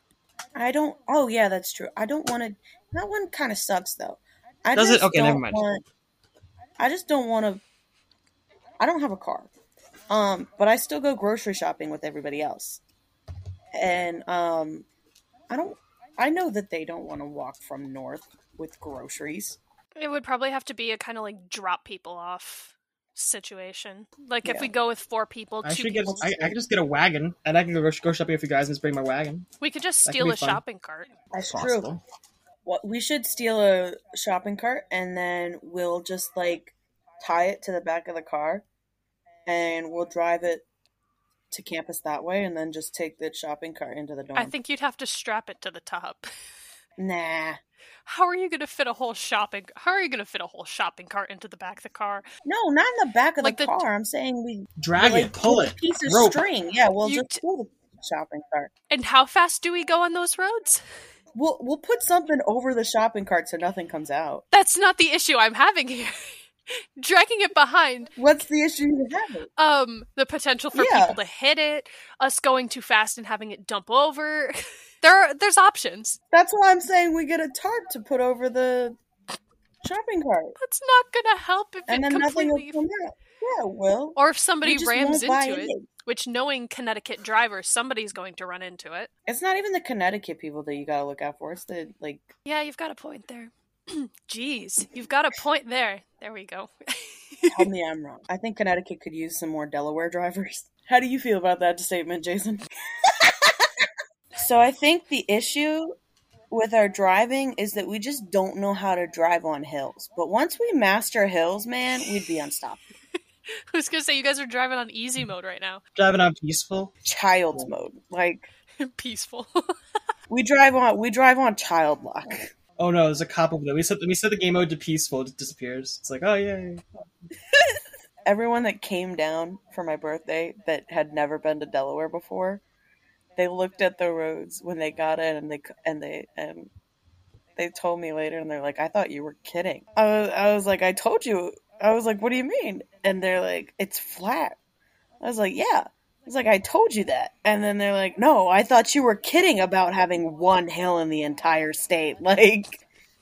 I don't. Oh yeah, that's true. I don't want to. That one kind of sucks though. I Does it? just Okay, never don't mind. want- I just don't want to. I don't have a car, um, but I still go grocery shopping with everybody else, and um, I don't. I know that they don't want to walk from north with groceries. It would probably have to be a kind of like drop people off situation. Like if Yeah. we go with four people, I two should get. people, I, I could just get a wagon, and I can go, go shopping with you guys and just bring my wagon. we could just that could steal be a fun. shopping cart. That's true. Possible. What we should steal a shopping cart and then we'll just like tie it to the back of the car, and we'll drive it to campus that way, and then just take the shopping cart into the dorm. I think you'd have to strap it to the top. Nah. How are you going to fit a whole shopping? How are you going to fit a whole shopping cart into the back of the car? No, not in the back of Like the, the- car. I'm saying we Drag like it, pull a it, piece of rope. string. Yeah, we'll You just pull the shopping cart. And how fast do we go on those roads? We'll we'll put something over the shopping cart so nothing comes out. That's not the issue I'm having here. Dragging it behind, What's the issue you have? um, the potential for Yeah. people to hit it, us going too fast and having it dump over. there, are, there's options. That's why I'm saying we get a tarp to put over the shopping cart, That's not gonna help if and it then nothing will completely, come out. Yeah, well, or if somebody we just rams won't buy into it. any. Which, knowing Connecticut drivers, somebody's going to run into it. It's not even the Connecticut people that you gotta look out for. It's the like Yeah, you've got a point there. Jeez, you've got a point there. There we go. Tell me I'm wrong. I think Connecticut could use some more Delaware drivers. How do you feel about that statement, Jason? so I think the issue with our driving is that we just don't know how to drive on hills. But once we master hills, man, we'd be unstoppable. I was gonna say you guys are driving on easy mode right now. driving on peaceful. Child's mode. Like Peaceful. we drive on we drive on child lock. Oh no, there's a cop over there. We set we set the game mode to peaceful. It just disappears. It's like oh yeah. Everyone that came down for my birthday that had never been to Delaware before, they looked at the roads when they got in and they and they and they told me later and they're like i thought you were kidding i was, I was like i told you i was like what do you mean and they're like it's flat i was like yeah i was like i told you that and then they're like no i thought you were kidding about having one hill in the entire state like